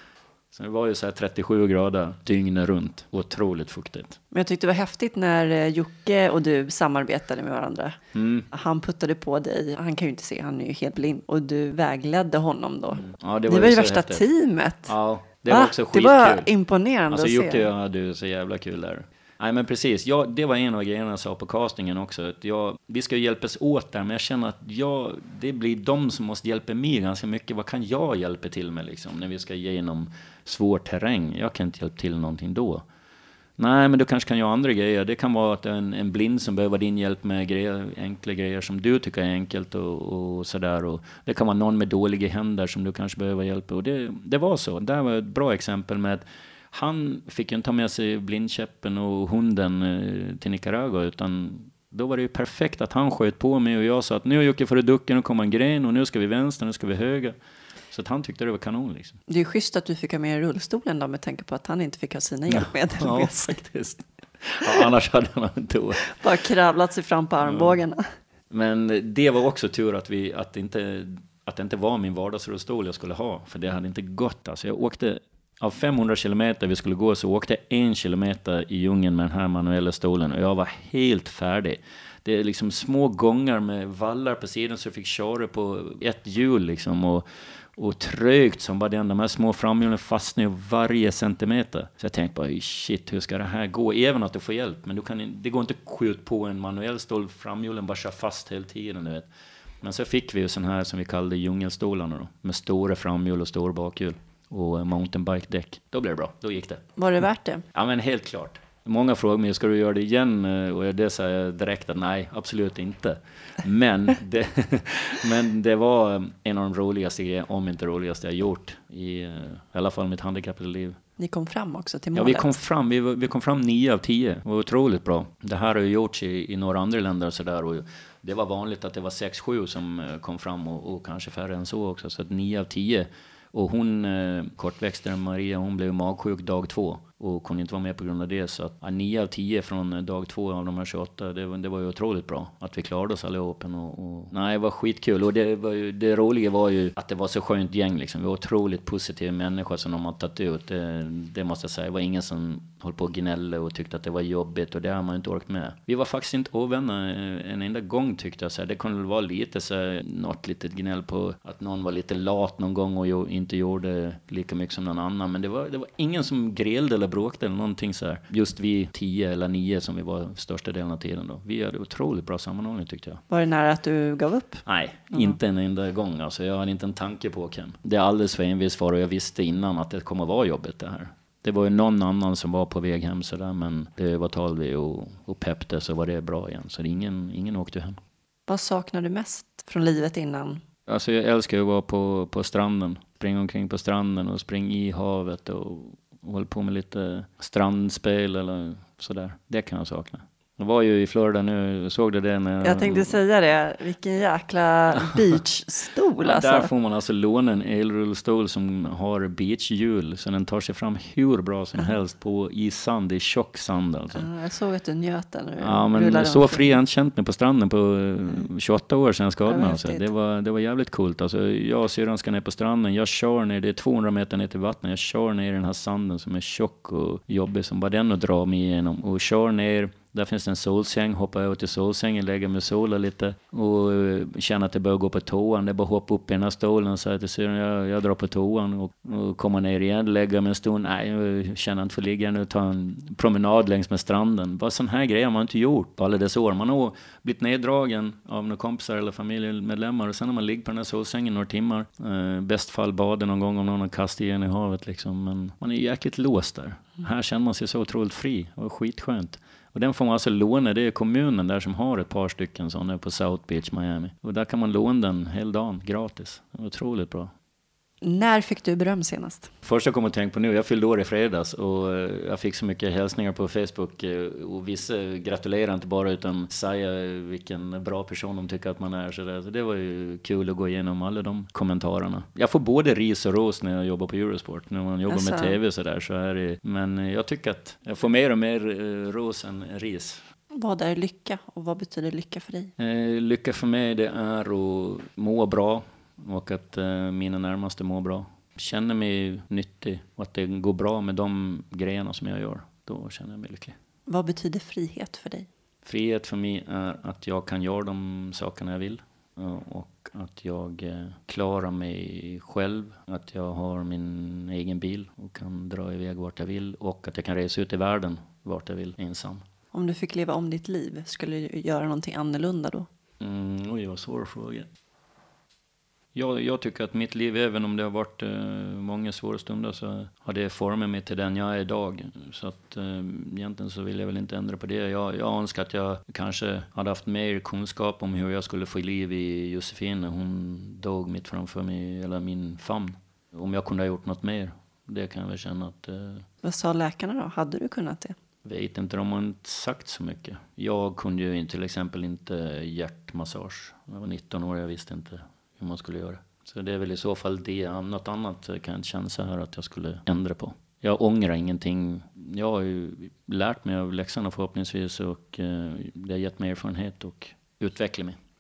Så det var ju så här 37 grader dygnet runt. Otroligt fuktigt. Men jag tyckte det var häftigt när eh, Jocke och du samarbetade med varandra. Mm. Han puttade på dig. Han kan ju inte se, han är ju helt blind. Och du vägledde honom då. Mm. Ja, det var, det var ju värsta häftigt. teamet. Ja, det var Va? också skitkul. Det var imponerande alltså, att se. Jocke och jag hade ju så jävla kul där. Nej men precis, ja, det var en av grejerna jag sa på castingen också. Att jag, vi ska ju hjälpas åt där, men jag känner att jag, det blir de som måste hjälpa mig ganska mycket. Vad kan jag hjälpa till med liksom, när vi ska igenom svår terräng? Jag kan inte hjälpa till någonting då. Nej, men du kanske kan göra andra grejer. Det kan vara att en, en blind som behöver din hjälp med grejer, enkla grejer som du tycker är enkelt och, och sådär. Och det kan vara någon med dåliga händer som du kanske behöver hjälp Och det, det var så. Det var ett bra exempel med att han fick ju inte ta med sig blindkäppen och hunden eh, till Nicaragua, utan då var det ju perfekt att han sköt på mig och jag sa att nu Jocke får du ducka, nu kommer en gren och nu ska vi vänster, nu ska vi höger. Så att han tyckte det var kanon liksom. Det är schysst att du fick ha med rullstolen då med tanke på att han inte fick ha sina hjälpmedel ja, med sig. faktiskt. Ja, annars hade han inte. Bara kravlat sig fram på armbågarna. Ja. Men det var också tur att, vi, att, inte, att det inte var min vardagsrullstol jag skulle ha, för det hade inte gått. Alltså jag åkte av 500 kilometer vi skulle gå så åkte jag en kilometer i djungeln med den här manuella stolen och jag var helt färdig. Det är liksom små gångar med vallar på sidan så jag fick köra på ett hjul liksom och, och trögt som bara den. De här små framhjulen fastnade varje centimeter. Så jag tänkte bara shit, hur ska det här gå? Även att du får hjälp, men du kan, det går inte att skjuta på en manuell stol. Framhjulen bara kör fast hela tiden, du vet. Men så fick vi ju sån här som vi kallade djungelstolarna då, med stora framhjul och stora bakhjul och mountainbike-däck. Då blev det bra, då gick det. Var det värt det? Ja men helt klart. Många frågar mig, ska du göra det igen? Och det säger jag direkt att nej, absolut inte. Men det, men det var en av de roligaste om inte roligaste jag gjort i, i alla fall mitt handikappade liv. Ni kom fram också till målet? Ja, vi kom fram. Vi, vi kom fram nio av tio. Det var otroligt bra. Det här har ju gjorts i, i några andra länder och sådär. Det var vanligt att det var sex, sju som eh, kom fram och, och kanske färre än så också. Så att nio av tio och hon, eh, kortväxten Maria, hon blev magsjuk dag två och kunde inte vara med på grund av det. Så att ja, 9 av 10 från dag två av de här 28, det, det var ju otroligt bra. Att vi klarade oss allihop. Och, och, nej, det var skitkul. Och det, var ju, det roliga var ju att det var så skönt gäng liksom. Vi var otroligt positiva människor som de har tagit ut. Det, det måste jag säga. Det var ingen som höll på och gnällde och tyckte att det var jobbigt och det har man inte orkat med. Vi var faktiskt inte ovänner eh, en enda gång tyckte jag. Så här. Det kunde väl vara lite så här, något litet gnäll på att någon var lite lat någon gång och inte gjorde lika mycket som någon annan. Men det var, det var ingen som grälde eller bråkade eller någonting så här. Just vi tio eller nio som vi var största delen av tiden då. Vi hade otroligt bra sammanhållning tyckte jag. Var det nära att du gav upp? Nej, mm. inte en enda gång. Alltså, jag hade inte en tanke på Ken. Det är alldeles för envis för och jag visste innan att det kommer att vara jobbigt det här. Det var ju någon annan som var på väg hem sådär, men det var Talvi och, och Pepte så var det bra igen. Så ingen, ingen åkte hem. Vad saknar du mest från livet innan Alltså jag älskar att vara på, på stranden. Springa omkring på stranden och springa i havet och, och hålla på med lite strandspel eller sådär. Det kan jag sakna. Jag var ju i Florida nu, såg du det? När Jag tänkte säga det, vilken jäkla beachstol alltså. Där får man alltså låna en elrullstol som har beachhjul så den tar sig fram hur bra som helst på i sand, i tjock sand alltså. Ja, Jag såg att du njöt där nu. Ja, men så fri har jag inte känt mig på stranden på eh, 28 år sedan jag skadade mig. Alltså. Det, var, det var jävligt coolt. Alltså, jag och syrran ska ner på stranden. Jag kör ner, det är 200 meter ner till vattnet. Jag kör ner i den här sanden som är tjock och jobbig som bara den att dra mig igenom. Och kör ner, där finns det en solsäng. Hoppar över till solsängen, lägger mig och solar lite. Och känna känner att det börjar gå på toan. Det är bara att hoppa upp i den här stolen och säga till syrran, jag, jag drar på toan. Och, och komma ner igen, lägga mig en stund. Nej, jag känner inte för att ligga nu. Ta en promenad längs med stranden. Bara sån här grejer har man inte gjort på alla dessa år. Man har blivit neddragen av några kompisar eller familjemedlemmar. Och sen har man ligger på den här solsängen några timmar. Eh, bäst fall bada någon gång om någon har kastat igen i havet liksom. Men man är jäkligt låst där. Här känner man sig så otroligt fri. och skitskönt. Och den får man alltså låna, det är kommunen där som har ett par stycken sådana på South Beach, Miami. Och där kan man låna den hela dagen, gratis. Otroligt bra. När fick du beröm senast? Första jag kommer att tänka på nu, jag fyllde år i fredags och eh, jag fick så mycket hälsningar på Facebook eh, och vissa gratulerar inte bara utan säger vilken bra person de tycker att man är. Så det, så det var ju kul att gå igenom alla de kommentarerna. Jag får både ris och ros när jag jobbar på Eurosport, när man jobbar med Jaså? tv så där så är det, men eh, jag tycker att jag får mer och mer ros än ris. Vad är lycka och vad betyder lycka för dig? Lycka för mig det är att må bra och att eh, mina närmaste mår bra. Känner mig nyttig och att det går bra med de grejerna som jag gör. Då känner jag mig lycklig. Vad betyder frihet för dig? Frihet för mig är att jag kan göra de sakerna jag vill. eh, Och att jag eh, klarar mig själv. Att jag har min egen bil och kan dra iväg vart jag vill. Och att jag kan resa ut i världen vart jag vill ensam. Om du fick leva om ditt liv, skulle du göra någonting annorlunda då? Mm, oj, vad svår fråga. Jag, jag tycker att mitt liv, även om det har varit eh, många svåra stunder, så har det format mig till den jag är idag. Så att eh, egentligen så vill jag väl inte ändra på det. Jag, jag önskar att jag kanske hade haft mer kunskap om hur jag skulle få liv i Josefin när hon dog mitt framför mig, eller min famn. Om jag kunde ha gjort något mer. Det kan jag väl känna att eh, Vad sa läkarna då? Hade du kunnat det? Vet inte, de har inte sagt så mycket. Jag kunde ju till exempel inte hjärtmassage. Jag var 19 år, jag visste inte hur man skulle göra. Så det är väl i så fall det. Något annat kan jag inte känna så här att jag skulle ändra på. Jag ångrar ingenting. Jag har ju lärt mig av läxorna förhoppningsvis och eh, det har gett mig erfarenhet och utvecklat mig.